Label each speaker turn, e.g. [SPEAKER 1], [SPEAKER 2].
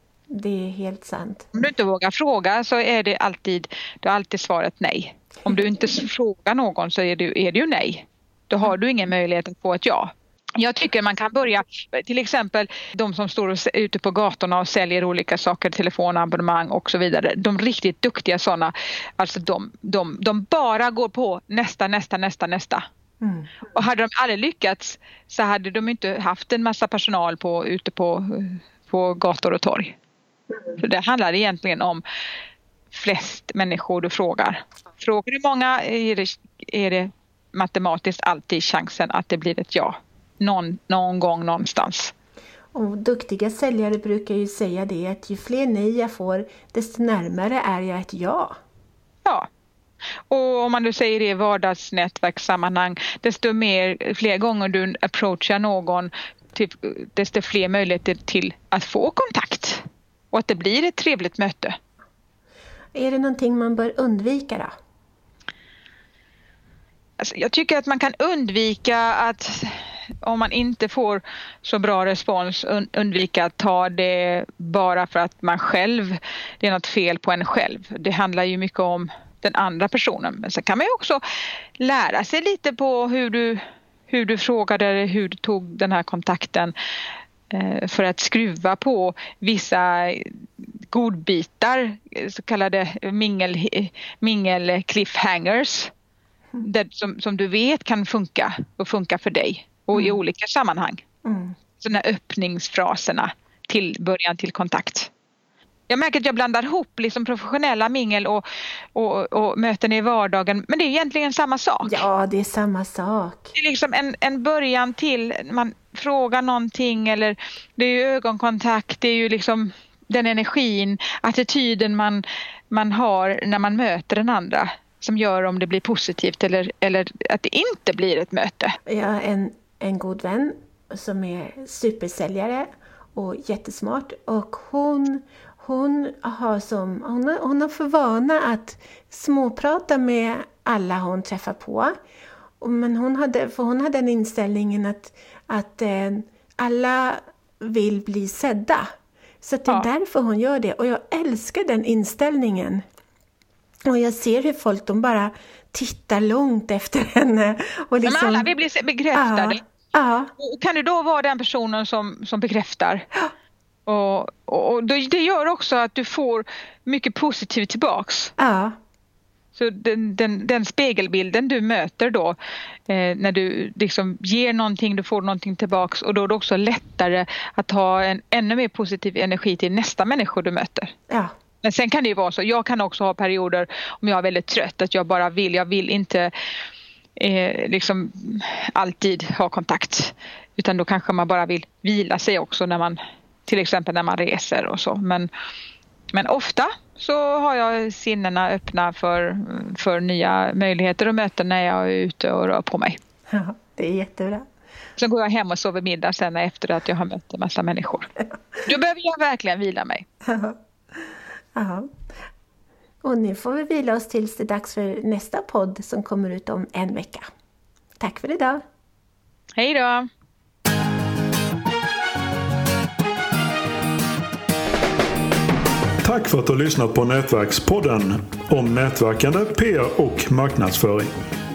[SPEAKER 1] Det är helt sant.
[SPEAKER 2] Om du inte vågar fråga så är det alltid, då är alltid svaret nej. Om du inte frågar någon så är det, är det ju nej. Då har du ingen möjlighet att få ett ja. Jag tycker man kan börja, till exempel de som står ute på gatorna och säljer olika saker, telefonabonnemang och så vidare. De riktigt duktiga sådana, alltså de, de, de bara går på nästa, nästa, nästa, nästa. Mm. Och hade de aldrig lyckats så hade de inte haft en massa personal på, ute på, på gator och torg. Mm. Så det handlar egentligen om flest människor du frågar. Frågar du många är det, är det matematiskt alltid chansen att det blir ett ja. Någon, någon gång någonstans.
[SPEAKER 1] Och duktiga säljare brukar ju säga det att ju fler nej jag får desto närmare är jag ett ja.
[SPEAKER 2] Ja. Och om man nu säger det i vardagsnätverkssammanhang desto mer, fler gånger du approachar någon typ, desto fler möjligheter till att få kontakt och att det blir ett trevligt möte.
[SPEAKER 1] Är det någonting man bör undvika då?
[SPEAKER 2] Alltså, jag tycker att man kan undvika att om man inte får så bra respons undvika att ta det bara för att man själv, det är något fel på en själv. Det handlar ju mycket om den andra personen. Men sen kan man ju också lära sig lite på hur du, hur du frågade, hur du tog den här kontakten eh, för att skruva på vissa godbitar, så kallade mingel, mingel cliffhangers det, som, som du vet kan funka och funka för dig och mm. i olika sammanhang. Mm. Sådana öppningsfraserna till början till kontakt. Jag märker att jag blandar ihop liksom professionella mingel och, och, och, möten i vardagen men det är egentligen samma sak.
[SPEAKER 1] Ja, det är samma sak.
[SPEAKER 2] Det är liksom en, en början till, man frågar någonting eller det är ju ögonkontakt, det är ju liksom den energin, attityden man, man har när man möter den andra som gör om det blir positivt eller, eller att det inte blir ett möte.
[SPEAKER 1] Jag har en, en god vän som är supersäljare och jättesmart och hon, hon, har som, hon, har, hon har för vana att småprata med alla hon träffar på. Men hon hade, för hon hade den inställningen att, att eh, alla vill bli sedda. Så det är ja. därför hon gör det och jag älskar den inställningen. Och jag ser hur folk de bara tittar långt efter henne. Och
[SPEAKER 2] liksom, Men alla vill bli bekräftade. Ja, ja. Kan du då vara den personen som, som bekräftar? Ja. Och, och det gör också att du får mycket positivt tillbaks.
[SPEAKER 1] Ja.
[SPEAKER 2] Så den, den, den, spegelbilden du möter då eh, när du liksom ger någonting, du får någonting tillbaks och då är det också lättare att ha en ännu mer positiv energi till nästa människa du möter.
[SPEAKER 1] Ja.
[SPEAKER 2] Men sen kan det ju vara så, jag kan också ha perioder om jag är väldigt trött att jag bara vill, jag vill inte eh, liksom alltid ha kontakt. Utan då kanske man bara vill vila sig också när man till exempel när man reser och så. Men, men ofta så har jag sinnena öppna för, för nya möjligheter och möten när jag är ute och rör på mig.
[SPEAKER 1] Ja, det är jättebra.
[SPEAKER 2] Sen går jag hem och sover middag sen efter att jag har mött en massa människor. Då behöver jag verkligen vila mig.
[SPEAKER 1] Ja. Och nu får vi vila oss tills det är dags för nästa podd som kommer ut om en vecka. Tack för idag!
[SPEAKER 2] Hej då!
[SPEAKER 3] Tack för att du har lyssnat på Nätverkspodden om nätverkande, PR och marknadsföring